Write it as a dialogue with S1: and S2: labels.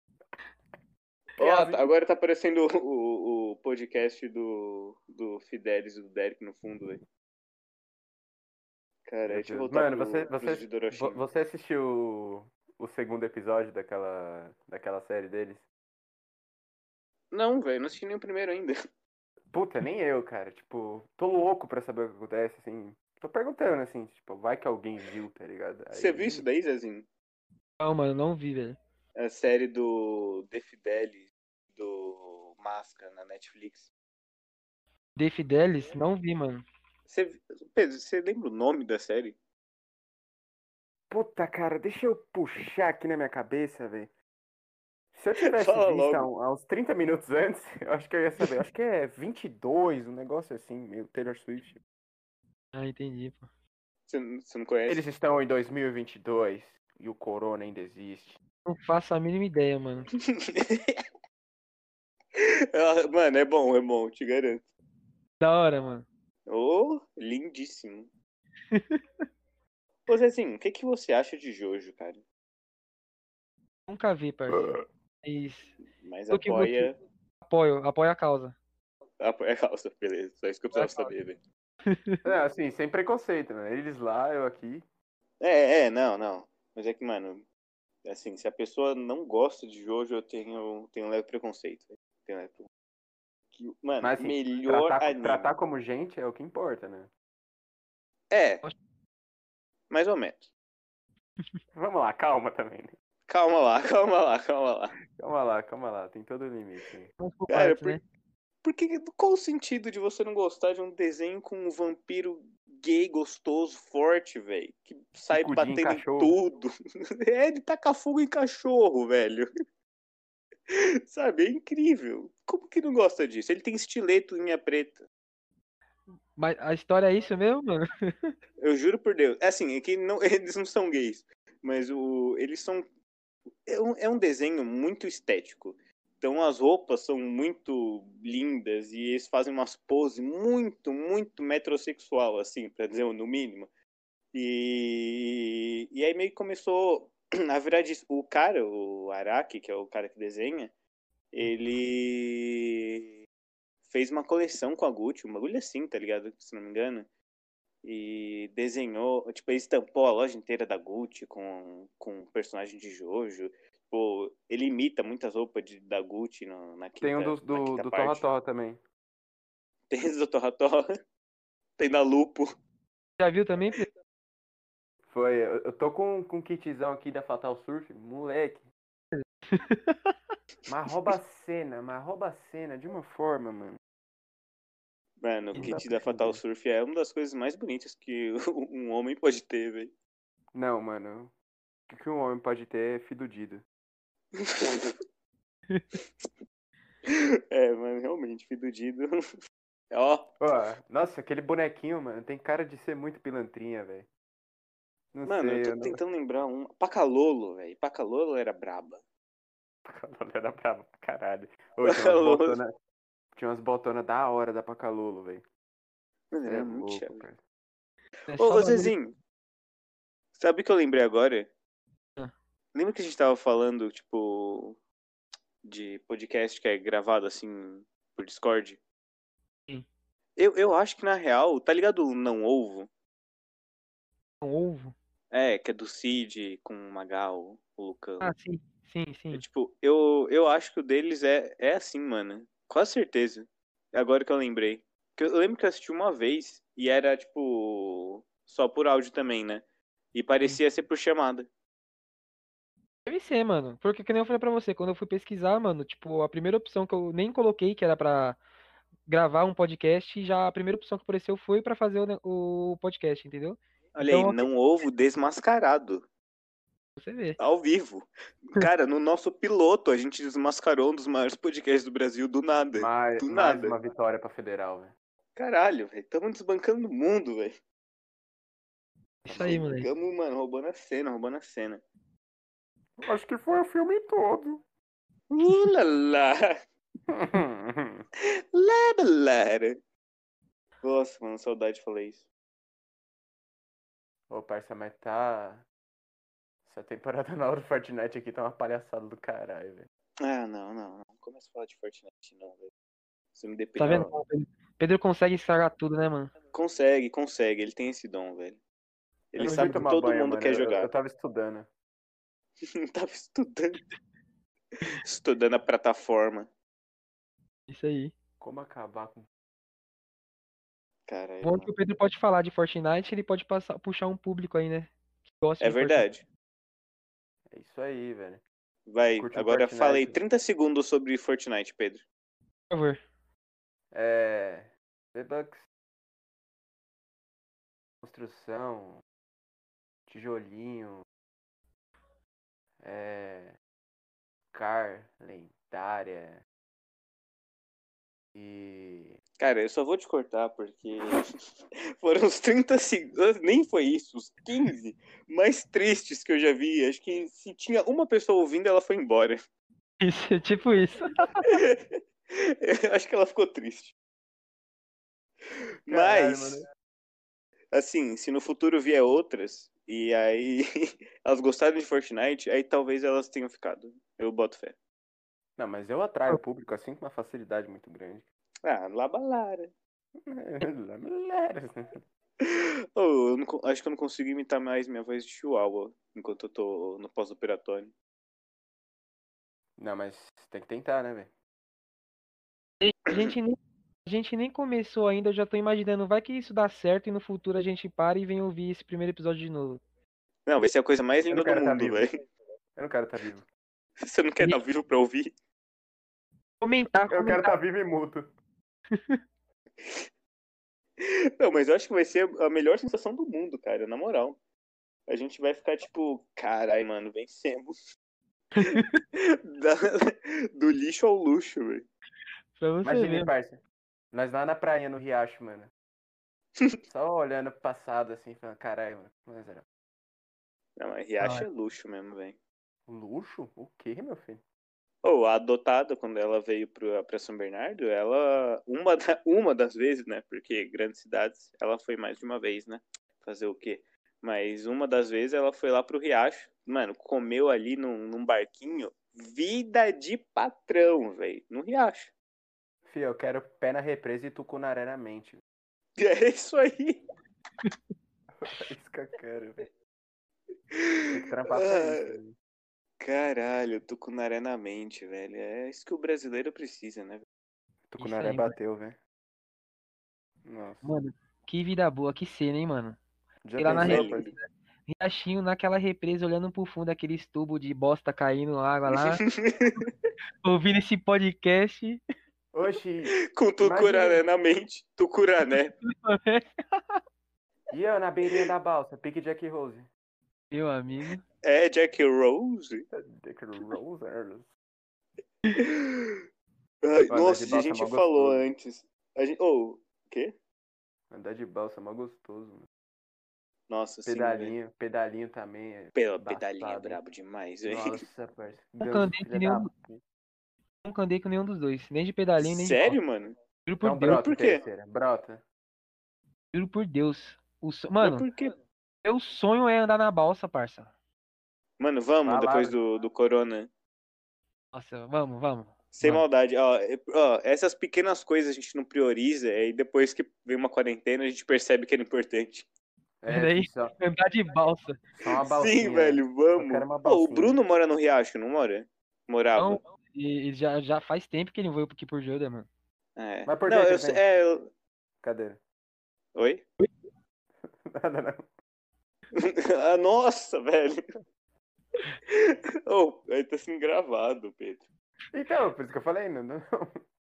S1: Ó,
S2: Piada,
S1: tá- agora tá aparecendo o, o- o podcast do, do Fidelis e do Derek no fundo, velho. Cara, deixa eu voltar
S2: Mano,
S1: pro,
S2: você,
S1: pros
S2: você,
S1: de Doroshima.
S2: vo- você assistiu o, o segundo episódio daquela, daquela série deles?
S1: Não, velho, não assisti nem o primeiro ainda.
S2: Puta, nem eu, cara. Tipo, tô louco pra saber o que acontece, assim. Tô perguntando, assim, tipo, vai que alguém viu, tá ligado? Aí-
S1: Você viu isso daí, Zezinho?
S3: Não, mano, não vi, velho.
S1: A série do The Fidelis, do Máscara na Netflix.
S3: The Fidelis, não vi, mano.
S1: Você, Pedro, você lembra o nome da série?
S2: Puta, cara, deixa eu puxar aqui na minha cabeça, velho. Se eu tivesse
S1: Fala
S2: visto
S1: logo.
S2: há um- há uns 30 minutos antes, eu acho que eu ia saber. Eu acho que é 22, um negócio assim, meio Taylor Swift.
S3: Ah, entendi, pô.
S1: Você, não- você não conhece?
S2: Eles estão em 2022 e o corona ainda existe.
S3: Não faço a mínima ideia, mano.
S1: Ah, Mano, é bom, é bom, te garanto.
S3: Da hora, mano.
S1: Oh, lindíssimo. Ô Zezinho, o que, que você acha de Jojo, cara?
S3: Nunca vi,
S1: Ah.
S3: parceiro. Mas
S1: Mas
S3: O que
S1: apoia.
S3: apoio, apoio a causa.
S1: Apoia a causa, beleza. Só isso que eu
S3: Apoia a
S1: precisava saber, velho.
S2: É, assim, sem preconceito, né? Eles lá, eu aqui.
S1: É, é, não, não. Mas é que, mano, assim, se a pessoa não gosta de Jojo, eu tenho, tenho um leve preconceito. velho. Tenho um leve preconceito. Que, mano,
S2: Mas, assim,
S1: melhor
S2: Tratar,
S1: anime.
S2: tratar como gente é o que importa, né?
S1: É. Mais ou menos.
S2: Vamos lá, calma também. Né?
S1: Calma lá, calma lá, calma lá.
S2: Calma lá, calma lá, tem todo o limite. né?
S3: Vamos por
S1: Cara,
S3: partes,
S1: por-
S3: né?
S1: Porque qual o sentido de você não gostar de um desenho com um vampiro gay, gostoso, forte, velho? Que sai
S2: Bicudo em
S1: batendo em,
S2: cachorro.
S1: tudo. É, ele taca fogo em cachorro, velho. Sabe, é incrível. Como que não gosta disso? Ele tem estileto em linha preta.
S3: Mas a história é isso mesmo, mano?
S1: Eu juro por Deus. É assim, é que não, eles não são gays, mas o, eles são. É um, é um desenho muito estético. Então as roupas são muito lindas e eles fazem umas poses muito, muito metrosexual, assim, pra dizer o no mínimo. E, e aí meio que começou. Na verdade, o cara, o Araki, que é o cara que desenha, ele fez uma coleção com a Gucci, uma agulha assim, tá ligado? Se não me engano e desenhou, tipo, ele estampou a loja inteira da Gucci com, com um personagem de Jojo. Tipo, ele imita muitas roupas de, da Gucci no, na quinta
S2: Tem um do,
S1: na
S2: do,
S1: quinta
S2: do Torra
S1: parte.
S2: Torra também.
S1: Tem esse do Torra Torra. Tem da Lupo.
S3: Já viu também? Pedro?
S2: Foi, eu eu tô com, com um kitzão aqui da Fatal Surf, moleque. mas rouba a cena, mas rouba a cena de uma forma, mano.
S1: Mano, o
S3: Não
S1: kit
S3: dá pra
S1: da Fatal
S3: entender.
S1: Surf é uma das coisas mais bonitas que um homem pode ter, velho.
S2: Não, mano. O que um homem pode ter é fidudido.
S1: É, mano, realmente, fidudido. Ó,
S2: Ó, nossa, aquele bonequinho, mano, tem cara de ser muito pilantrinha, velho. Não
S1: mano,
S2: sei,
S1: eu tô
S2: eu não...
S1: tentando lembrar um. Pacalolo, velho. Pacalolo era braba.
S2: Pacalolo era brabo pra caralho. Ô, tinha umas
S1: Pacalolo.
S2: botonas tinha umas botona da hora da Pacalolo, velho.
S1: Mano,
S2: É
S1: era muito
S2: louco,
S1: chato.
S2: cara.
S3: É
S1: Ô,
S3: só
S1: ô
S3: bagulho-
S1: Zezinho, sabe o que eu lembrei agora?
S3: Ah.
S1: Lembra que a gente tava falando, tipo, de podcast que é gravado assim por Discord?
S3: Sim.
S1: Eu, eu acho que na real, tá ligado o Não Ovo?
S3: Um ovo?
S1: É, que é do Cid com o Magal, o Lucão.
S3: Ah, sim, sim, sim.
S1: É, tipo, eu, eu acho que o deles é, é assim, mano. Quase certeza. É Agora que eu lembrei. Que eu lembro que eu assisti uma vez e era, tipo, só por áudio também, né? E parecia ser por chamada.
S3: Deve ser, mano. Porque que nem eu falei pra você, quando eu fui pesquisar, mano, tipo, a primeira opção que eu nem coloquei, que era pra gravar um podcast, já a primeira opção que apareceu foi pra fazer o, ne- o podcast, entendeu?
S1: Olha
S3: Então,
S1: aí, né? não ovo desmascarado.
S3: Você vê.
S1: Ao vivo. Cara, no nosso piloto, a gente desmascarou um dos maiores podcasts do Brasil do nada.
S2: Mais,
S1: Do
S2: mais
S1: nada.
S2: uma vitória pra Federal, velho.
S1: Caralho, velho. Tamo desbancando o mundo, velho.
S3: Isso aí, moleque.
S1: Ficamos, mano, roubando a cena, roubando a cena.
S2: Acho que foi o filme todo.
S1: Ulala!
S3: Uhum.
S1: Labalara! Nossa, mano, saudade de falar isso.
S2: Ô, parça, mas tá. Essa temporada nova do Fortnite aqui tá uma palhaçada do caralho, velho.
S1: Ah, não, não, não. Não começa a falar de Fortnite, não, velho. Você me
S3: Tá
S1: depende.
S3: vendo? como Pedro- Pedro consegue estragar tudo, né, mano?
S1: Consegue, consegue. Ele tem esse dom, velho.
S2: Eu
S1: Ele
S2: não fui
S1: sabe que
S2: tomar
S1: todo
S2: banho,
S1: mundo
S2: mano,
S1: quer
S2: eu-
S1: jogar.
S2: Eu, tava estudando.
S1: Tava estudando. Estudando a plataforma.
S3: Isso aí.
S2: Como acabar com.
S1: Caralho.
S3: Bom que o Pedro pode falar de Fortnite, ele pode passar, puxar um público aí, né? Que gosta
S1: É
S3: de
S1: verdade.
S2: É isso aí, velho.
S1: Vai,
S2: Curte o
S1: agora
S2: Fortnite.
S1: fala aí 30 segundos sobre Fortnite, Pedro.
S3: Fortnite, por favor.
S2: É. V-Bucks. Construção. Tijolinho. É. Car. Lendária. E.
S1: Cara, eu só vou te cortar porque foram os 30 segundos, ah, nem foi isso, os 15 mais tristes que eu já vi. Acho que se tinha uma pessoa ouvindo, ela foi embora.
S3: Isso, é tipo isso.
S1: Eu acho que ela ficou triste.
S2: Caralho,
S1: Mas,
S2: mano.
S1: assim, se no futuro vier outras, e aí elas gostaram de Fortnite, aí talvez elas tenham ficado. Eu boto fé.
S2: Não, mas eu atraio o público assim com uma facilidade muito grande.
S1: Ah, labalara.
S2: Lameleiros.
S1: Oh, eu não co- acho que eu não consigo imitar mais minha voz de chihuahua enquanto eu tô no pós-operatório.
S2: Não, mas tem que tentar, né, velho?
S3: A gente, nem, a gente nem começou ainda, eu já tô imaginando. Vai que isso dá certo e no futuro a gente para e vem ouvir esse primeiro episódio de novo.
S1: Não, vai ser a coisa mais
S2: Eu
S1: linda
S2: não
S1: do
S2: quero tá
S1: mundo,
S2: vivo.
S1: velho.
S2: Eu não quero estar vivo.
S1: Você não quer estar vivo pra ouvir?
S3: Comentar,
S2: Eu
S3: comentar.
S2: quero estar vivo e mudo.
S1: Não, mas eu acho que vai ser a melhor sensação do mundo, cara, na moral. A gente vai ficar tipo, carai, mano, vencemos. Da- do lixo ao luxo, velho.
S3: Pra você
S2: Imagina,
S3: ver.
S2: parça. Nós lá na praia, no Riacho, mano. Só olhando pro passado, assim, falando, caralho, mano. Mas era
S1: Não, mas Riacho
S3: Ah,
S1: é luxo mesmo, velho.
S2: um luxo? O quê, meu filho?
S1: Ou a adotada, quando ela veio pra, pra São Bernardo, ela. Uma, da- uma das vezes, né? Porque grandes cidades, ela foi mais de uma vez, né? Fazer o quê? Mas uma das vezes ela foi lá pro Riacho, mano, comeu ali num, num barquinho. Vida de patrão, velho. No Riacho.
S2: Fio, eu quero pé na represa e tucunaré na mente.
S1: É isso aí.
S2: É isso que eu quero, velho. Tem que trampar pra isso. velho.
S1: Caralho, eu tô com naré na mente, velho. É isso que o brasileiro precisa, né?
S2: Tucunaré
S3: aí, mano.
S2: bateu, velho. Nossa.
S3: Mano, que vida boa, que cena, hein, mano.
S2: Já
S3: e lá na né?
S2: pensou,
S1: rede-
S2: parça?
S3: Riachinho naquela represa, olhando pro fundo aqueles tubos de bosta caindo na água lá, ouvindo esse podcast.
S2: Oxi,
S1: com tucurané na mente. Tucurané.
S2: e eu na beirinha da balsa? Pique Jack Rose.
S3: Meu amigo.
S1: É Jack Rose?
S2: Jack Tá Rose? é,
S1: Ai,
S2: Mano,
S1: nossa,
S2: de
S1: a
S2: balsa
S1: gente
S2: é mó
S1: falou
S2: gostoso.
S1: antes. A gente... Oh, quê?
S2: Andar de balsa, é mó gostoso, mano.
S1: Nossa, assim, sim, velho.
S2: Pedalinho, pedalinho também. é
S1: Pela pedalinha é
S2: embaçado, hein?
S1: brabo demais, velho.
S2: Nossa, parça.
S3: Nunca
S2: Ganso,
S3: andei
S2: filha
S3: que nem
S2: da
S3: um-
S2: puta.
S3: Nunca andei com nenhum dos dois. Nem de pedalinho, nem de.
S1: Sério, mano?
S3: pau. Juro por
S2: Então,
S3: Deus,
S2: brota,
S1: por quê?
S2: terceira. Brota.
S3: juro por Deus. O so-
S1: Mas
S3: Mano,
S1: por quê?
S3: meu sonho é andar na balsa, parça.
S1: Mano, vamos,
S2: Palavra.
S1: depois do, do corona.
S3: Nossa, vamos, vamos.
S1: Sem
S3: Mano.
S1: maldade. Ó, é- ó, essas pequenas coisas a gente não prioriza e depois que vem uma quarentena a gente percebe que era importante.
S2: É,
S3: Peraí.
S2: só,
S3: Andar de balsa.
S2: só uma balsinha.
S1: Sim, velho,
S2: Eu quero
S1: vamos.
S2: uma
S1: Pô, o
S2: balsinha.
S1: Bruno mora no Riacho, não mora? Morava.
S3: Então, e, e já, já faz tempo que ele não veio aqui por Joda, mano.
S1: É.
S2: Mas por
S1: não,
S2: dentro
S1: eu
S2: ele
S1: sei-
S2: vem.
S1: é, eu-
S2: Cadê?
S1: Oi?
S2: Nada, não.
S1: Ah, Nossa, velho. oh, aí tá sendo gravado, Pedro.
S2: Então, por isso que eu falei, não, não.